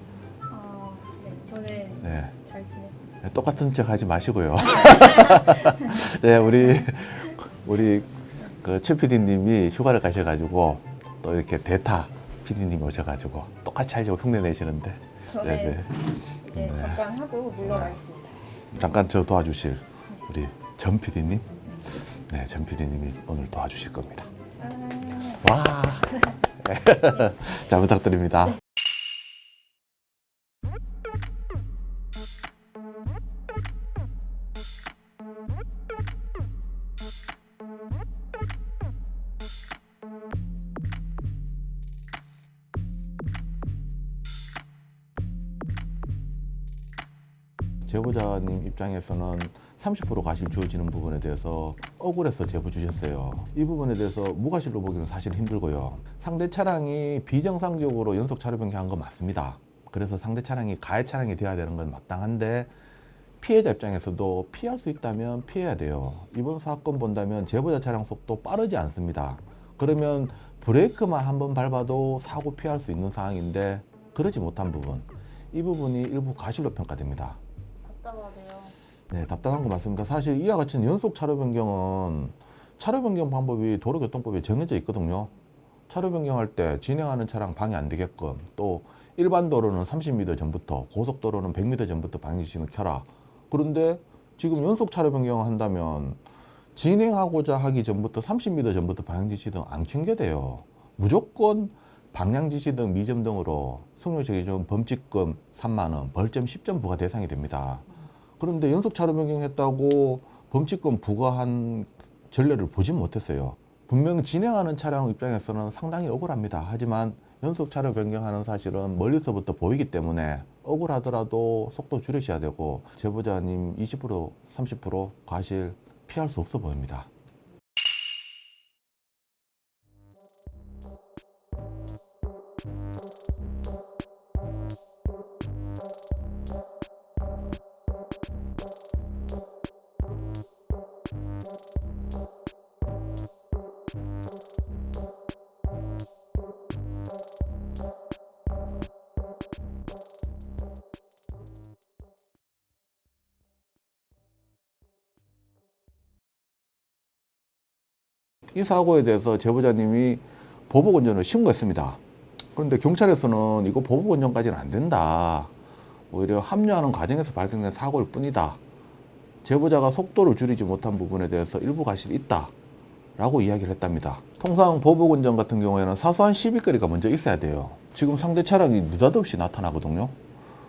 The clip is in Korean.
어, 네, 저는 네. 잘 지냈습니다. 네, 똑같은 척 하지 마시고요. 네, 우리, 우리, 그, 최 피디님이 휴가를 가셔가지고, 또 이렇게 대타 피디님 오셔가지고, 똑같이 하려고 흉내 내시는데, 저는 네, 네. 이제 네. 잠깐 하고 물러가겠습니다. 잠깐 저 도와주실 우리 전 피디님? 네, 전 피디님이 오늘 도와주실 겁니다. 아, 와! 잘 부탁드립니다. 제보자님 입장에서는 30% 과실 주어지는 부분에 대해서 억울해서 제보 주셨어요. 이 부분에 대해서 무과실로 보기는 사실 힘들고요. 상대 차량이 비정상적으로 연속 차로 변경한 건 맞습니다. 그래서 상대 차량이 가해 차량이 되어야 되는 건 마땅한데 피해자 입장에서도 피할 수 있다면 피해야 돼요. 이번 사건 본다면 제보자 차량 속도 빠르지 않습니다. 그러면 브레이크만 한 번 밟아도 사고 피할 수 있는 상황인데 그러지 못한 부분 이 부분이 일부 과실로 평가됩니다. 네, 답답한 거 맞습니다. 사실 이와 같은 연속 차로 변경은 차로 변경 방법이 도로교통법에 정해져 있거든요. 차로 변경할 때 진행하는 차량 방해 안 되게끔 또 일반 도로는 30m 전부터 고속도로는 100m 전부터 방해 지시는 켜라. 그런데 지금 연속 차로 변경을 한다면 진행하고자 하기 전부터 30m 전부터 방향 지시 등안 켠게 돼요. 무조건 방향 지시 등 미점 등으로 승용차 기준 범칙금 3만 원, 벌점 10점 부과 대상이 됩니다. 그런데 연속 차로 변경했다고 범칙금 부과한 전례를 보진 못했어요. 분명 진행하는 차량 입장에서는 상당히 억울합니다. 하지만 연속 차로 변경하는 사실은 멀리서부터 보이기 때문에 억울하더라도 속도 줄이셔야 되고 제보자님 20% 30% 과실 피할 수 없어 보입니다. 이 사고에 대해서 제보자님이 보복 운전을 신고했습니다. 그런데 경찰에서는 이거 보복 운전까지는 안 된다. 오히려 합류하는 과정에서 발생된 사고일 뿐이다. 제보자가 속도를 줄이지 못한 부분에 대해서 일부 과실이 있다. 라고 이야기를 했답니다. 통상 보복 운전 같은 경우에는 사소한 시비거리가 먼저 있어야 돼요. 지금 상대 차량이 느닷없이 나타나거든요.